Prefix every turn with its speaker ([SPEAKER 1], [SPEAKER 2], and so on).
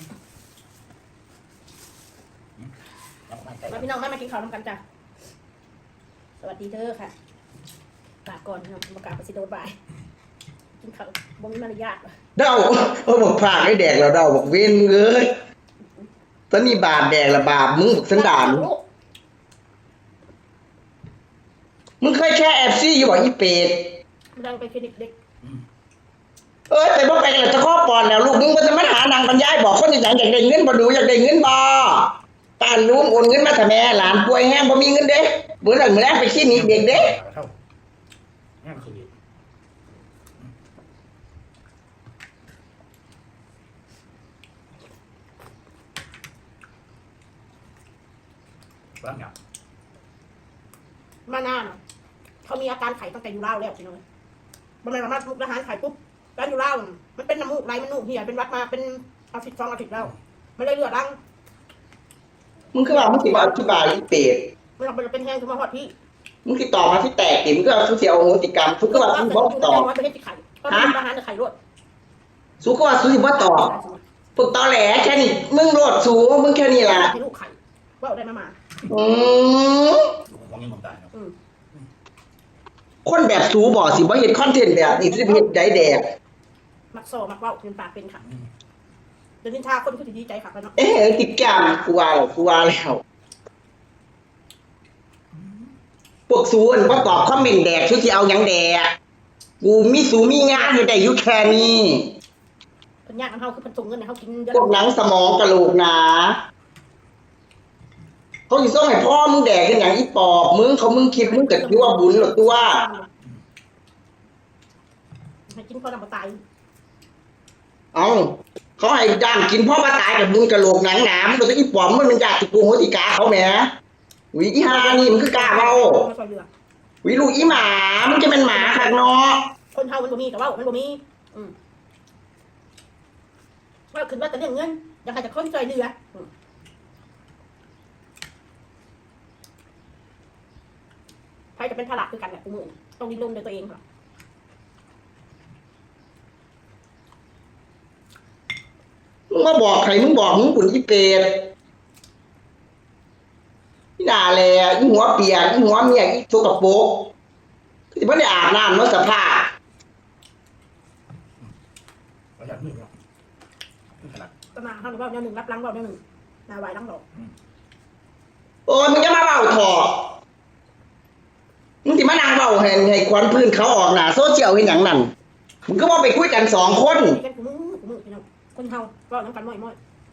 [SPEAKER 1] แล้วไม่ใช่
[SPEAKER 2] มาพี่น้องมามากินข้าวน้ำกันจ้ะ สวัสดีเด้อค่ะกราบก่อนพี่น้องมากราบไปสิโดนบ่าย กินข้าวบ่มีมารยาทว่ะ
[SPEAKER 3] เดาเออบอกผากให้แดกแล้วเดาบอกเว้นเอ้ยตอนนี้บาดแดกละบาปมึงบอกสันดาน
[SPEAKER 2] ลูก
[SPEAKER 3] มึงเคยแค่แอบซี่อยู่บ่อีเป็ด
[SPEAKER 2] มันดังไปคลินิกเด็ก
[SPEAKER 3] เอ้ยไปบ่ไปกันแล้วจะข้อปอนแล้วลูกมึงบ่จะมาหานางบรรยายบอกคนอย่างอยากได้เงินบ่ดูอยากได้เงินบ่ตานลุงโอนเงินมาถ้าแม่หลานป่วยแห้งบ่มีเงินเด้เบื่อหลังมื้อแรกไปคลินิกเด็กเด้
[SPEAKER 1] เท่างอบ้าง
[SPEAKER 2] มาหน้านเขามีอาการไข้ตั้งแต่อยู่เล่าแล้วพี่น้องมันเลยมารถลูกทหารไข้ปุ๊บ แล้วอยู่เล่าวน่ะมันเป็นน้ำมูกไหลมันนูกเหี่ยเป็นหวัดมาเป็นอาทิตย์สองอาทิตย์แล้วมันเลยเลือดรัง
[SPEAKER 3] มึงคือว่ามึงสิว่าอธิบายอีเป็ด
[SPEAKER 2] มันเอาไปเป็นแห้งขึ้นมาหอดพี่
[SPEAKER 3] มึงสิตอบมาที่แตกติมึงก็เอาสุสิเอาโหติกรรมทุกก็ว่ามึงบ่ตอบ
[SPEAKER 2] ไปเฮ็ดที่ไข่ก็เป็นทหารแต่ไข่รวด
[SPEAKER 3] สุก็ว่าสุสิบ่ตอบพวกตอแหลแค่นี้มึงโลดสูมึงแค่นี้ล่ะ
[SPEAKER 2] ให้ลูกไข่ว่าเอาได้มามา
[SPEAKER 3] อืม
[SPEAKER 1] ของยังผมตายเนาะ
[SPEAKER 2] อืม
[SPEAKER 3] คนแบบสูบ่สิบ่เฮ็ดคอนเทนต์แบบนี้สิเฮ็ดได้แดก
[SPEAKER 2] มักโซมักเว่าเป็นปากเป็นค่ะเดี๋ยวนินทาคนก็จะดีใจค่ะกันเนาะ
[SPEAKER 3] เอ๊ะติดกรรมกูว่าแล้วกูว่าแล้วพวกสูนบ่ตอบคอมเมนต์แดกสุสิเอาหยังแดกกูมีสูมีงานเฮ็ดได้อยู่แค่นี้
[SPEAKER 2] เป็นยากน้ำเฮาคือเป็นส่งเงินให้เฮากินเดือน
[SPEAKER 3] พวกหนังสมองกะโหลกหนาเขาสิส่งให้พ่อมึงแดกกันหยังอีปอบมึงเขามึงคิดมึงก็ถือว่าบุญหรอกตัว
[SPEAKER 2] ให้กินพอดำตาย
[SPEAKER 3] เอาเขาให้ย่างกินพ่อมาตายกับมึงกระโหลกหนังหนามตัวอีปอบมันมันญาติกูโหติกาเขาแหมวิอีหานี่มันคือกาเว้าวิลูกอีหมามันจะเป็นหมาคักเนาะ
[SPEAKER 2] คนเฮามันบ่มีแต่ว่ามันบ่มีอืมว่าขึ้นว่าแต่เรื่องเงินอยากให้แต่คนซอยเรือใครจะเป็นภาระคือกันแหละกูมือต้องดิ้นรนด้วยตัวเองค่ะ
[SPEAKER 3] มาบอกใครมึงบอกมึงปุ่นอีเป็ดอีด่าแลอีหัวเปียกอีหัวเมียอีสกปรกที่ไม่ได้อาบน้ำเนาะสภาพ
[SPEAKER 1] ประหยัดมือเนาะขนาด
[SPEAKER 2] ก็มาเฮาหรือว่าแนวหนึ่งรับหลังว่าแนวหนึ่งหนาไหวหลังดอก
[SPEAKER 3] โอ้ยมึงจะมาเบาถอดมึงสิมานั่งเบาให้ให้ควันพื้นเขาออกหน้าโซเชียลเห็นอย่างนั้นมึงก็ว่าไปคุยกันสองคน
[SPEAKER 2] คุยกันกู คนเฮาเว่าน้ำกันม่อยม่อย